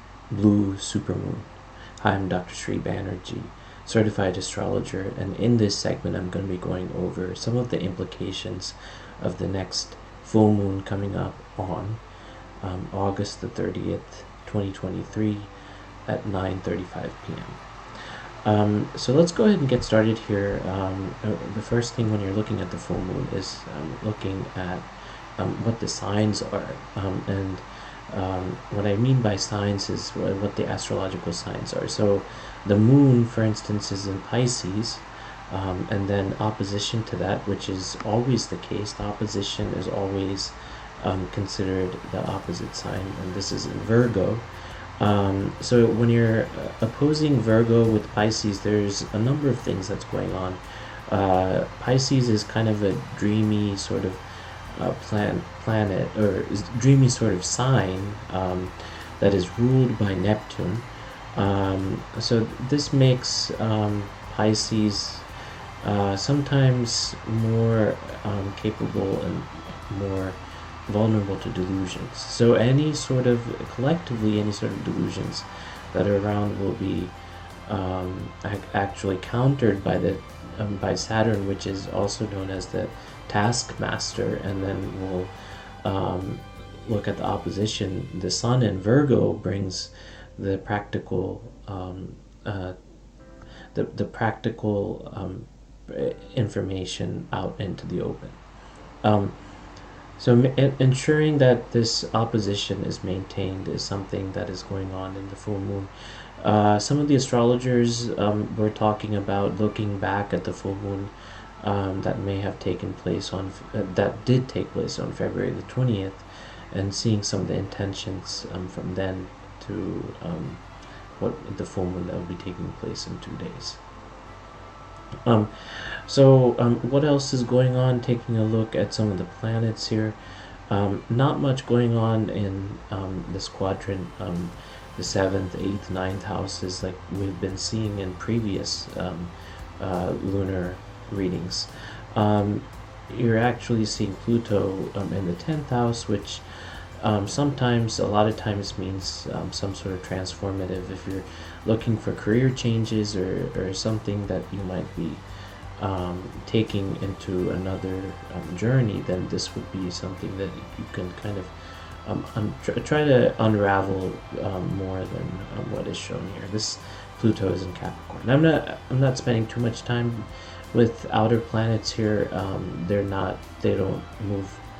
blue supermoon. Hi, I'm Dr. Sri Banerjee, certified astrologer, and in this segment, I'm going to be going over some of the implications of the next full moon coming up on um, August the 30th, 2023 at 9:35 p.m. Um, so let's go ahead and get started here. Um, uh, the first thing when you're looking at the full moon is um, looking at what the signs are. Um, and um, what I mean by signs is what the astrological signs are. So the moon, for instance, is in Pisces. and then opposition to that, which is always the case, the opposition is always considered the opposite sign, and this is in Virgo. Um, so when you're uh, opposing Virgo with Pisces, there's a number of things that's going on. Uh, Pisces is kind of a dreamy sort of uh, plan, planet, or dreamy sort of sign um, that is ruled by Neptune. Um, so this makes um, Pisces uh, sometimes more um, capable and more vulnerable to delusions. So any sort of collectively any sort of delusions that are around will be um, ac- actually countered by the um, by Saturn, which is also known as the taskmaster, and then we'll um, look at the opposition. The Sun in Virgo brings the practical um, uh, the the practical um, information out into the open. Um, so ensuring that this opposition is maintained is something that is going on in the full moon. Uh, some of the astrologers um, were talking about looking back at the full moon um, that may have taken place on uh, that did take place on February the twentieth, and seeing some of the intentions um, from then to um, what the full moon that will be taking place in two days. Um, so um, what else is going on? Taking a look at some of the planets here. Um, not much going on in um, this quadrant. Um, the seventh, eighth, ninth houses, like we've been seeing in previous um, uh, lunar readings. Um, you're actually seeing Pluto in the tenth house, which sometimes, a lot of times, means some sort of transformative. If you're looking for career changes or, or something that you might be um, taking into another um, journey, then this would be something that you can kind of um, try to unravel um, more than um, what is shown here. This Pluto is in Capricorn. I'm not I'm not spending too much time with outer planets here. Um, they're not they don't move